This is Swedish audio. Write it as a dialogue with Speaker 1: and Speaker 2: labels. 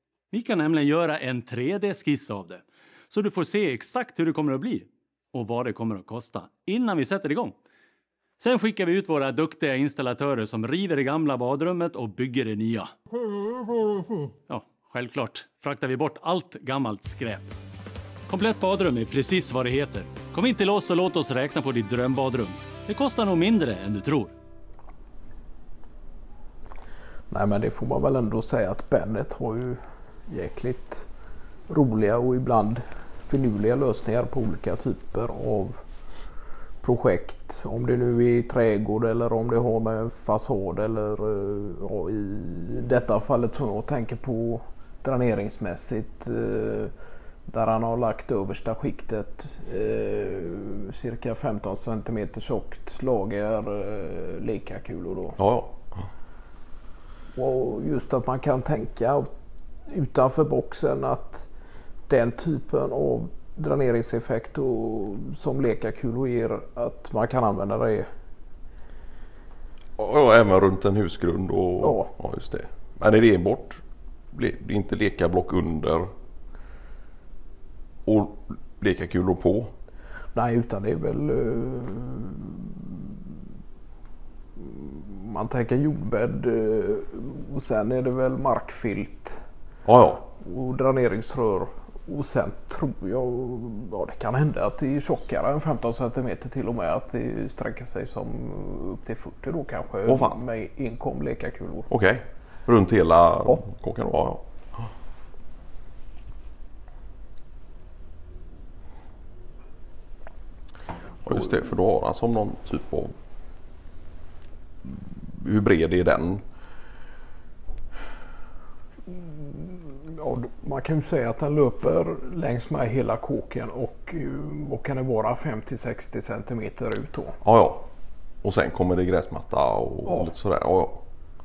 Speaker 1: Vi kan nämligen göra en 3D-skiss av det så du får se exakt hur det kommer att bli och vad det kommer att kosta innan vi sätter igång. Sen skickar vi ut våra duktiga installatörer som river det gamla badrummet och bygger det nya. Ja, självklart fraktar vi bort allt gammalt skräp. Komplett badrum är precis vad det heter. Kom in till oss och låt oss räkna på ditt drömbadrum. Det kostar nog mindre än du tror.
Speaker 2: Nej men det får man väl ändå säga att Bennet har ju jäkligt roliga och ibland finurliga lösningar på olika typer av projekt. Om det nu är trädgård eller om det har med fasad eller eh, ja, i detta fallet som jag tänker på dräneringsmässigt. Eh, där han har lagt översta skiktet eh, cirka 15 cm tjockt lager lekakulor. Då.
Speaker 3: Ja, ja.
Speaker 2: Och just att man kan tänka utanför boxen att den typen av dräneringseffekt och, som lekakulor ger att man kan använda det.
Speaker 3: Och även runt en husgrund och
Speaker 2: Ja.
Speaker 3: ja just det. Men är det enbart le- det är inte lekablock under och lekakulor på?
Speaker 2: Nej utan det är väl eh, man tänker jordbädd eh, och sen är det väl markfilt
Speaker 3: Ja, ja.
Speaker 2: och dräneringsrör. Och sen tror jag, ja det kan hända att det är tjockare än 15 cm till och med. Att det sträcker sig som upp till 40 då kanske.
Speaker 3: Åh, fan.
Speaker 2: med enkom lekakulor.
Speaker 3: Okej. Runt hela
Speaker 2: Ja.
Speaker 3: kåken? Ja, ja. Ja just det, för då har han som någon typ av... Hur bred är den?
Speaker 2: Ja, man kan ju säga att den löper längs med hela kåken och eh, vad kan det vara 50-60 cm ut då.
Speaker 3: Ja, ja. Och sen kommer det gräsmatta och
Speaker 2: Ja.
Speaker 3: lite sådär. Ja, ja.